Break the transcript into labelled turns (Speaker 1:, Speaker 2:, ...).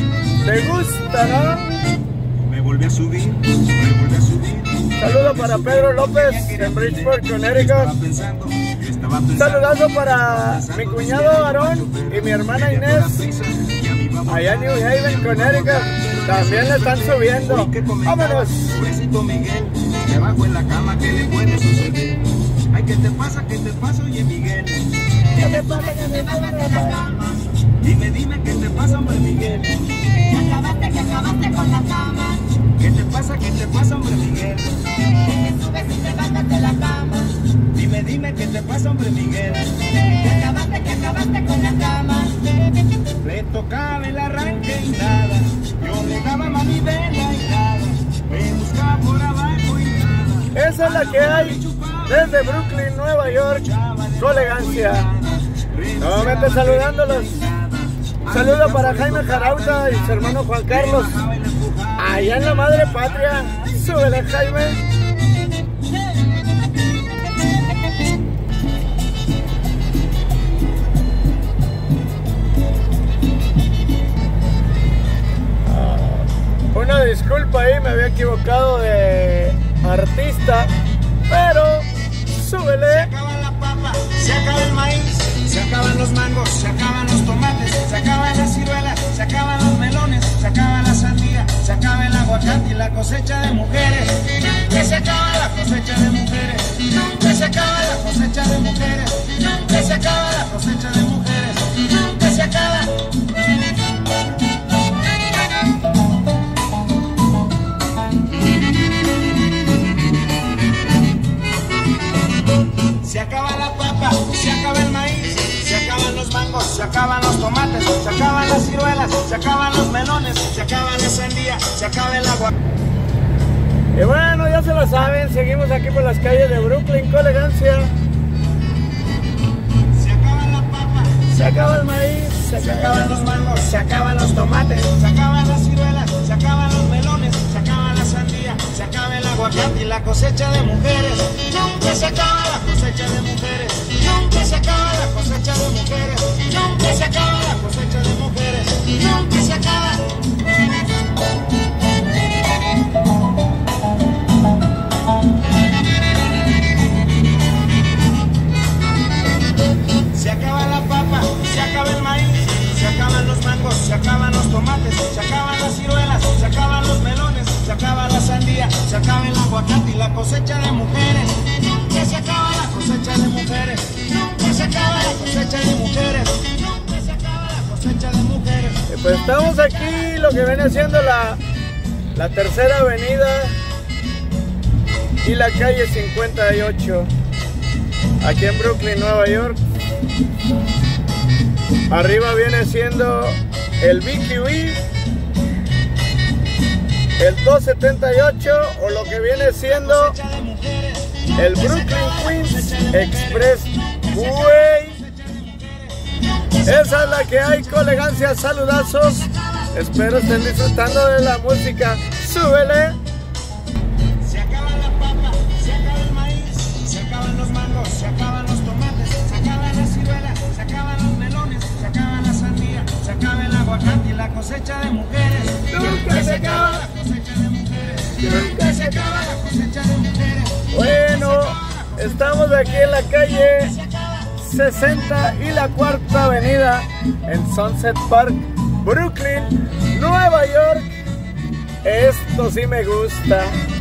Speaker 1: ¿Te gusta, no?
Speaker 2: Me volví a subir, me volví a subir.
Speaker 1: Saludo para Pedro López en Bridgeport, Connecticut. Saludazo para mi cuñado Aarón y mi hermana Inés allá en New Haven, Connecticut. También le están subiendo.
Speaker 2: Que
Speaker 1: Vámonos.
Speaker 2: Miguel, en la cama, ¿qué le puede suceder? Ay, ¿qué te pasa? ¿Qué te pasa? Oye, Miguel. ¿Qué te pasa? ¿Qué te pasa? Dime, dime, ¿qué te pasa, hombre, Miguel?
Speaker 3: Que acabaste, que acabaste con la cama.
Speaker 2: ¿Qué te pasa? ¿Qué te pasa, hombre, Miguel?
Speaker 3: Que subes y te bajas de la cama.
Speaker 2: Dime, dime, ¿qué te pasa, hombre, Miguel?
Speaker 3: Que acabaste, que acabaste con la cama.
Speaker 2: Le tocaba el arranque y nada. Yo le daba manivela y nada. Me buscaba por abajo y nada.
Speaker 1: Esa es la que hay desde Brooklyn, Nueva York. Con elegancia. Nuevamente saludándolos. Saludo para Jaime Jarauta y su hermano Juan Carlos. Allá en la madre patria. Súbele, Jaime. Una disculpa ahí, me había equivocado de artista,
Speaker 2: se acaba el maíz, se acaban los mangos, se acaban los tomates, se acaban las ciruelas, se acaban los melones, se acaba la sandía, se acaba el aguacate y la cosecha de mujeres. Que se acaba la cosecha de mujeres, que se acaba la cosecha de mujeres, que se acaba la cosecha de mujeres, que se acaba. Acaba la papa, se acaba el maíz, se acaban los mangos, se acaban los tomates, se acaban las ciruelas, se acaban los melones, se acaba la sandía, se acaba el agua.
Speaker 1: Y bueno, ya se lo saben, seguimos aquí por las calles de Brooklyn con elegancia.
Speaker 2: Se acaba la papa,
Speaker 1: Se acaba el maíz, se
Speaker 2: se
Speaker 1: acaba
Speaker 2: acaban los mangos, se acaban los tomates, se acaban las ciruelas, se acaban los melones, se acaba la sandía, se acaba el aguacate y la cosecha de mujeres. Nunca se acaba la de mujeres, nunca se acaba la cosecha de mujeres, nunca se acaba la cosecha de mujeres, nunca se acaba. Se acaba la papa, se acaba el maíz, se acaban los mangos, se acaban los tomates, se acaban las ciruelas, se acaban los melones, se acaba la sandía, se acaba el aguacate y la cosecha de mujeres. Nunca se acaba cosecha de mujeres, nunca se acaba la cosecha de mujeres, nunca se acaba la cosecha de mujeres.
Speaker 1: Y pues estamos aquí, lo que viene siendo la, la tercera avenida y la calle 58, aquí en Brooklyn, Nueva York. Arriba viene siendo el BQE, el 278 o lo que viene siendo
Speaker 2: Cosecha de mujeres,
Speaker 1: el Brooklyn Queens Express Way. Esa es la que hay con elegancia, saludazos. Espero estén disfrutando de la música. Súbele.
Speaker 2: Se acaba la papa, se acaba el maíz, se acaban los mangos, se acaban los tomates, se acaban las ciruelas, se acaban los melones, se acaba la sandía, se acaba el aguacate y la cosecha de mujeres. Nunca se acaba la cosecha. Nunca se acaba la cosecha de mujeres.
Speaker 1: Bueno, estamos aquí en la calle 60 y la cuarta avenida en Sunset Park, Brooklyn, Nueva York. Esto sí me gusta.